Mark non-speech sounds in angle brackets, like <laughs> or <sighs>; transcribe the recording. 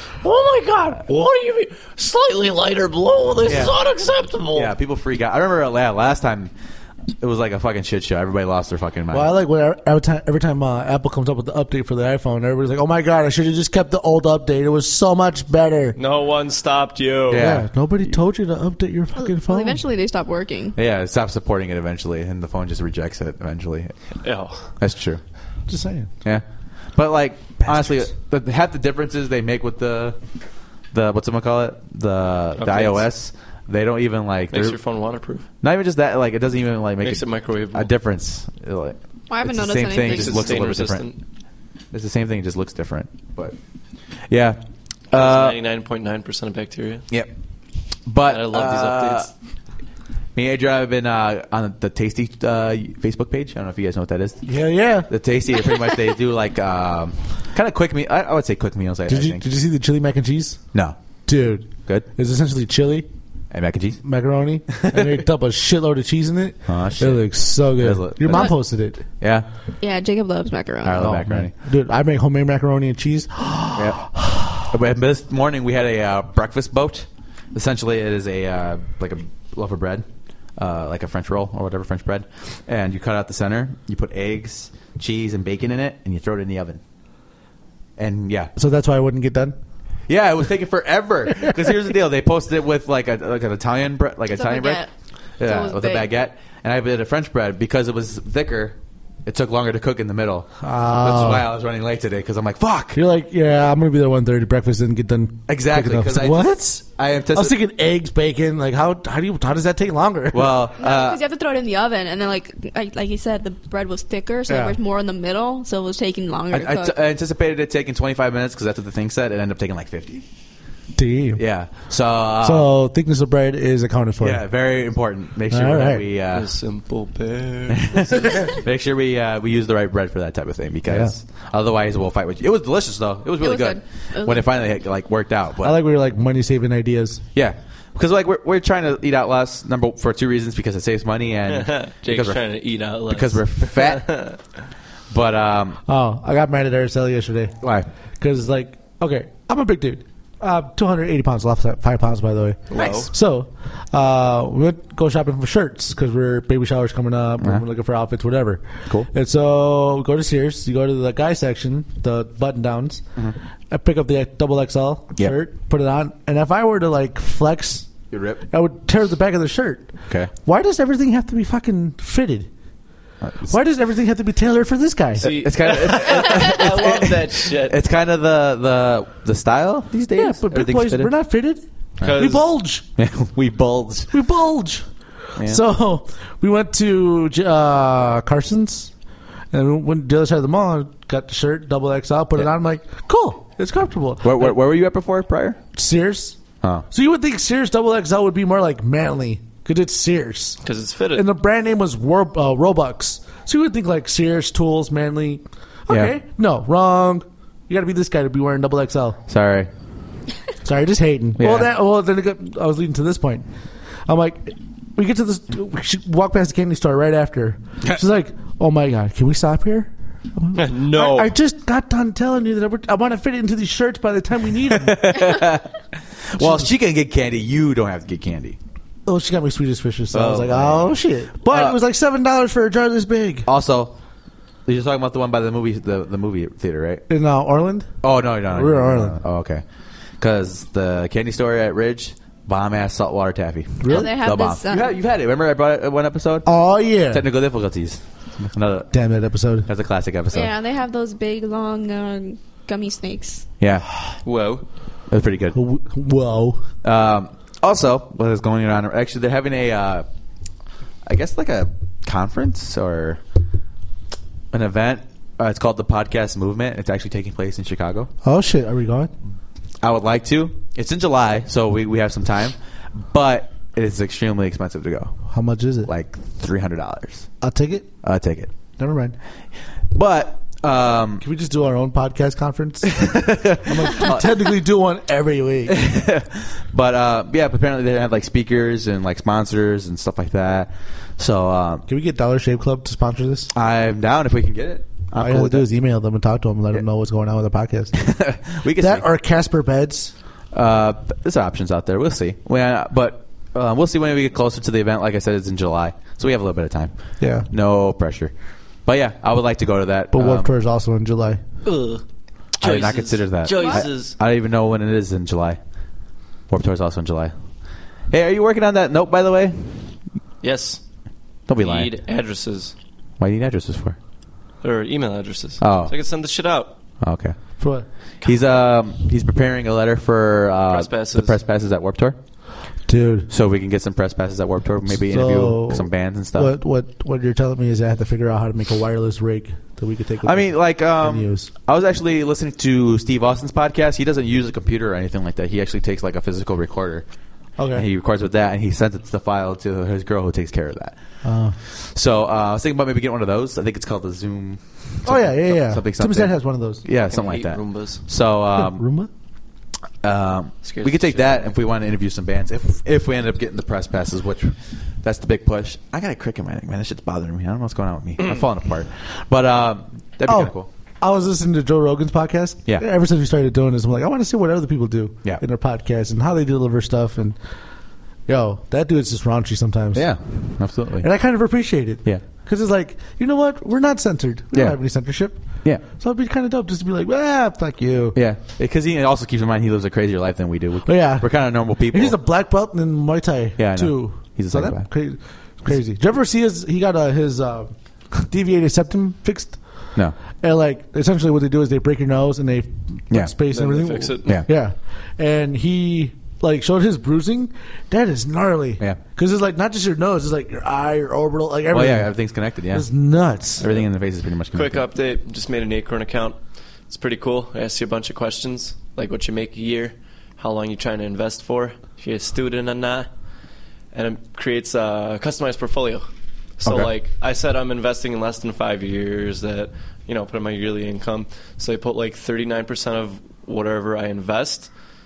Oh my god! What do you mean? Slightly lighter blue. This Yeah. is unacceptable. Yeah, people freak out. I remember la- last time it was like a fucking shit show. Everybody lost their fucking mind. Well, I like when I- every time, every time uh, Apple comes up with the update for the iPhone, everybody's like, "Oh my god, I should have just kept the old update. It was so much better." No one stopped you. Yeah. Yeah, nobody told you to update your fucking phone. Well, eventually they stop working. yeah, it stops supporting it eventually, and the phone just rejects it eventually. Ew. That's true. just saying. Yeah, but like honestly, the, half the differences they make with the the what's it call it the the Updates. iOS. They don't even like Makes they're- your phone waterproof. Not even just that. Like it doesn't even like make Makes a, it microwaveable. a difference. It, like, Well, I haven't it's the noticed same anything. thing. Just Makes it looks a stain little bit resistant. different. It's the same thing. It just looks different. But yeah, uh, Ninety-nine point nine percent of bacteria. yep. But I love these uh, updates. Me and Adrian have been uh, on the Tasty uh, Facebook page. I don't know if you guys know what that is. Yeah, yeah. The Tasty, pretty much they do like um, kind of quick meal. I, I would say quick meals. I, I Did you think. did you see the chili mac and cheese, no, dude? good. It's essentially chili And mac and cheese. macaroni, and they dump a shitload of cheese in it. Aw, It shit. looks so Does good. look- your mom does- posted it. Yeah, Yeah, Jacob loves macaroni. I love Oh, macaroni. man. dude. I make homemade macaroni and cheese. Yeah. <sighs> But this morning we had a uh, breakfast boat. Essentially, it is a uh, like a loaf of bread, uh, like a French roll or whatever French bread, and you cut out the center. You put eggs, cheese, and bacon in it, and you throw it in the oven. And yeah, So that's why I wouldn't get done. yeah, it was taking forever. <laughs> Because here's the deal: they posted it with like a like an Italian bread, like It's a Italian bread, It's yeah, always with a big. baguette. And I did a French bread because it was thicker. It took longer to cook in the middle. That's Oh. Ah. why I was running late today because I'm like, fuck. You're like, yeah, I'm gonna be there one thirty. Breakfast didn't get done quick Exactly, enough. 'cause I what? just- I have tested- I was thinking eggs, bacon. Like how how do you how does that take longer? Well, because uh, you have to throw it in the oven, and then like like, like you said, the bread was thicker, so Yeah. there was more in the middle, so it was taking longer. I, I, to cook. t- I anticipated it taking 25 minutes because that's what the thing said. It ended up taking like 50. <laughs> Damn. Yeah. So, uh, So thickness of bread is accounted for. yeah, very important. Make sure All that right. we uh, simple bear. make sure we uh, we use the right bread for that type of thing because otherwise we'll fight with you. It was delicious though. It was really was good, good. It was when it good. finally like worked out. But I like we were like money saving ideas. yeah, because like we're, we're trying to eat out less number for two reasons because it saves money and <laughs> Jake's <laughs> because we're, trying to eat out less. because we're fat. but um, Oh, I got mad at Araceli yesterday why? because like okay, I'm a big dude. Uh, 280 pounds, lost five pounds by the way. Nice. So, uh, we went to go shopping for shirts because we're baby showers coming up. and Uh-huh. We're looking for outfits, whatever. Cool. And so, we go to Sears. You go to the guy section, the button downs. Uh-huh. I pick up the double XL Yep. shirt, put it on, and if I were to like flex, You rip. I would tear the back of the shirt. Okay. Why does everything have to be fucking fitted? Uh, It's, Why does everything have to be tailored for this guy? See, <laughs> kind of <laughs> it's, I love that shit. it's kind of the the the style these days. yeah, but big Everything's boys, fitted. we're not fitted. 'Cause- We bulge. <laughs> we bulge. We bulge. Yeah. So we went to uh, Carson's and we went to the other side of the mall and got the shirt, double XL, put it Yeah. on. I'm like, cool, it's comfortable. Where, where, where were you at before prior? Sears. Oh. So you would think Sears double XL would be more like manly because it's Sears. Because it's fitted. And the brand name was War, uh, Robux. So you would think like Sears, Tools, manly. Okay. Yeah. No, wrong. You got to be this guy to be wearing double XL. Sorry. Sorry, just hating. Yeah. Well, that well then it got, I was leading to this point. I'm like, we get to this, we should walk past the candy store right <laughs> after. She's like, oh my god, can we stop here? no. I, I just got done telling you that I, would- I want to fit into these shirts by the time we need <laughs> them. Well, she can get candy. You don't have to get candy. oh, she got me sweetest wishes. So I was Oh, like, man. oh shit. But Uh, it was like seven dollars for a jar this big Also, you're talking about the one by the movie the, the movie theater, right? in uh, Orland. Oh no, no, no We're in no, no, Ireland. no. Oh, okay. Because the candy store at Ridge, bomb ass saltwater taffy. Really? Oh, they The have bomb. this. uh, you had, you've had it. Remember, I brought it in one episode. Oh yeah. Technical difficulties. Another. Damn that episode. That's a classic episode. yeah, they have those big long uh, gummy snakes. yeah. Whoa. That was pretty good. W- Whoa. Um, also, what is going on? Actually, they're having a, uh, I guess, like a conference or an event. Uh, it's called the Podcast Movement. It's actually taking place in Chicago. Oh shit. Are we going? I would like to. It's in July, so we, we have some time, but it is extremely expensive to go, How much is it? like three hundred dollars. I'll take it. I take it, Never mind. but um, <laughs> Can we just do our own podcast conference? I'm like, we technically do one every week. but uh, yeah. But apparently, they have like speakers and like sponsors and stuff like that. So um, Can we get Dollar Shave Club to sponsor this? I'm down if we can get it. All I'm you have cool to with do that. is email them and talk to them and let them know what's going on with the <laughs> podcast. we can that or Casper Beds. Uh, there's options out there. We'll see. We, uh, but uh, we'll see when we get closer to the event. Like I said, it's in July, so we have a little bit of time. Yeah. No pressure. But yeah, I would like to go to that. But Warped Um, Tour is also in July. I Ugh. did not Choices. consider that. Choices. I, I don't even know when it is in July. Warp Tour is also in July. Hey, are you working on that note? By the way, yes. don't be lying. Need addresses Why do you need addresses for? or email addresses. Oh. So I can send the shit out. Oh, okay. For what? He's um he's preparing a letter for uh, Press passes. the press passes at Warp Tour, Dude. so we can get some press passes at Warp Tour. Maybe So- interview some bands and stuff. What, what, what you're telling me is I have to figure out how to make a wireless rig that we could take with I mean, us like, and um, use. I was actually listening to Steve Austin's podcast. He doesn't use a computer or anything like that. He actually takes like a physical recorder. Okay. And he records with that, and he sends it the file to his girl who takes care of that. Uh, So uh, I was thinking about maybe getting one of those. I think it's called the Zoom. oh, yeah, yeah, yeah. Timmy Something, something. Stan has one of those. Yeah, something like Hate that. Roombas. <laughs> So um, Roomba? um, Scares we could the take shit that out of me. if we want to interview some bands. If if we end up getting the press passes, which that's the big push. I got a crick in my neck, man. That shit's bothering me. I don't know what's going on with me. I'm falling apart. But um, that'd be kind Oh, of cool. I was listening to Joe Rogan's podcast. Yeah. Ever since we started doing this, I'm like, I want to see what other people do Yeah. in their podcasts and how they deliver stuff. And yo, that dude's just raunchy sometimes. Yeah, absolutely. And I kind of appreciate it. Yeah. Because it's like, you know what? We're not censored. We Yeah. don't have any censorship. Yeah. So it'd be kind of dope just to be like, ah, fuck you. Yeah, because he also keeps in mind he lives a crazier life than we do. We, Oh, yeah. we're kind of normal people. And he's a black belt in Muay Thai, Yeah, I know. too. He's a so psychopath. that crazy. crazy. Did you ever see his, he got uh, his uh, deviated septum fixed? no. And like, essentially what they do is they break your nose and they f- Yeah. space Then and they everything. fix it. Yeah. Yeah. And he like showed his bruising. That is gnarly. Yeah. Because it's like not just your nose, it's like your eye, your orbital, like Well, everything. yeah, everything's connected. Yeah, It's nuts. everything in the face is pretty much Quick connected. update. Just made an Acorn account. It's pretty cool. I asked you a bunch of questions, like what you make a year, how long you trying to invest for, if you're a student or not, and it creates a customized portfolio. So, Okay. like I said, I'm investing in less than five years. That you know, put in my yearly income. So I put like 39% of whatever I invest